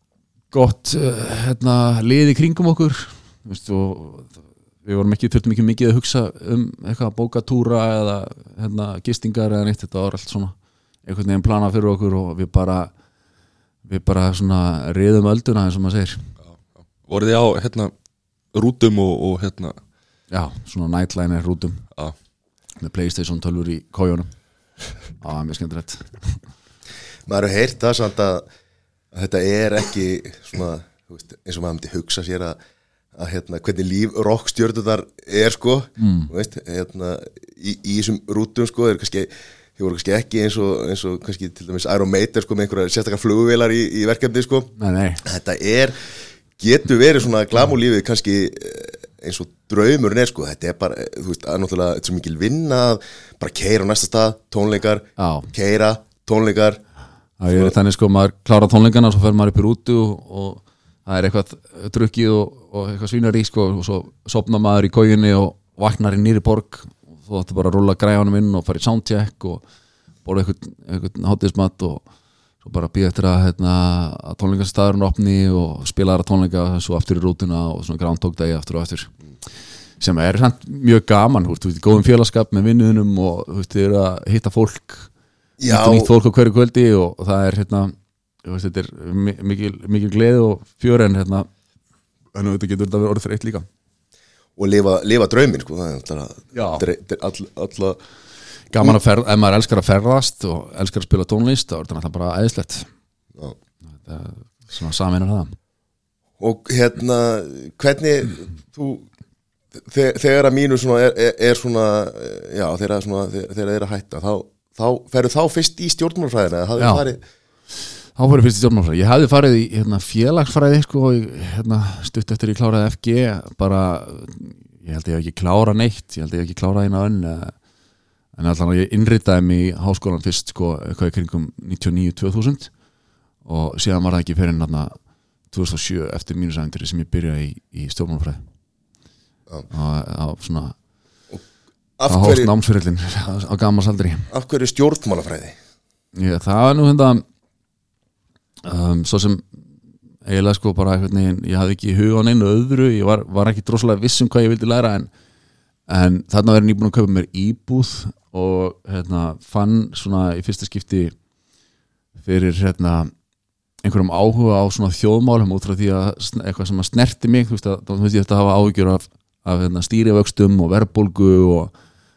gott uh, hérna, lið í kringum okkur og við vorum ekki þurftum ekki mikið að hugsa um eitthvað að bóka túra eða hérna, gistingar eða neitt, þetta var allt svona einhvern veginn planað fyrir okkur og við bara við bara svona riðum ölduna eins og maður segir. Voruð þið á hérna rútum og, og hérna? Já, svona nightliner rútum. Já, með Playstation 12 í kójónum það er mjög skemmtilegt. Maður hefur heyrt það samt að, að þetta er ekki svona, veist, eins og maður myndi hugsa sér að, að hérna, hvernig líf rockstjörnunar er sko. Mm. veist, hérna, í, í þessum rútum sko þið voru kannski ekki eins og, eins og kannski til dæmis Iron Maiden sko með einhverja sérstakar flugvélar í, í verkefni sko. Nei, nei, þetta er, getur verið svona glamúlífið kannski eh, eins og draumurinn er sko, þetta er bara eh, þú veist, að náttúrulega, þetta er svo mikil vinna bara keira á næsta stað, tónleikar Já. keira, tónleikar. Það er þannig sko maður klára tónleikana svo fer maður upp í rútu og, og það er eitthvað drukkið og, og eitthvað svínar í sko og svo sopna maður í kójunni og vaknar í nýri borg. Og þú ætti bara að rulla græjanum inn og fara í soundcheck og borða eitthvað, eitthvað hátíðismat og svo bara býða eftir að, hérna, að tónleikastæðurinn opni og spila aðra tónleika svo aftur í rútuna og svona groundhog day aftur og aftur. Sem er samt mjög gaman, þú veist, góðum félagskap með vinnuðunum og þú veist, þið eru að hitta fólk Já. hitta nýtt fólk á hverju kvöldi og, og það er hérna, þú veist, þetta er mi- mikil, mikil gleði og fjör en hérna, en þetta getur þetta verið orðið fyrir eitt líka. Og lifa, lifa draumin sko, það er alltaf dre- all, alla, gaman að ferð, ef maður elskar að ferðast og elskar að spila tónlist, þá er þetta náttúrulega bara æðislegt. Þetta er svona saminar það. Og hérna hvernig þú þe- þegar að mínu svona er, er, er svona já, þegar, að svona, þegar, að hætta þá, þá ferðu þá fyrst í stjórnmálfræðina hafðu Já. farið þá ég fyrst í stjórnmálfræði ég hafði farið í hérna, félagsfræði sko, hérna, stutt eftir ég kláraði FG bara, ég held ég hef ekki klárað neitt ég held ég hef ekki klárað eina önn en allan ég innritaði mig í háskólan fyrst sko, eitthvað í kringum 99-2000 og síðan var það ekki fyrir hérna 2007 eftir mínusævendur sem ég byrjaði í, í stjórnmálfræði og svona að hóst námsfyrirlin á gammastaldri af hverju stjórnmálafræði? Já, það var nú hérna um, svo sem eiginlega sko bara veginn, ég hafði ekki hug á neinu öðru, ég var, var ekki droslega viss um hvað ég vildi læra en, en þarna verið nýbúin að kaupa mér íbúð og hérna fann svona í fyrsta skipti fyrir hérna einhverjum áhuga á svona þjóðmálum út frá því að eitthvað sem að snerti mig þú veist að þá veist ég þetta hafa áhyggjur af, af hérna, stýrivöxtum og verðbólgu og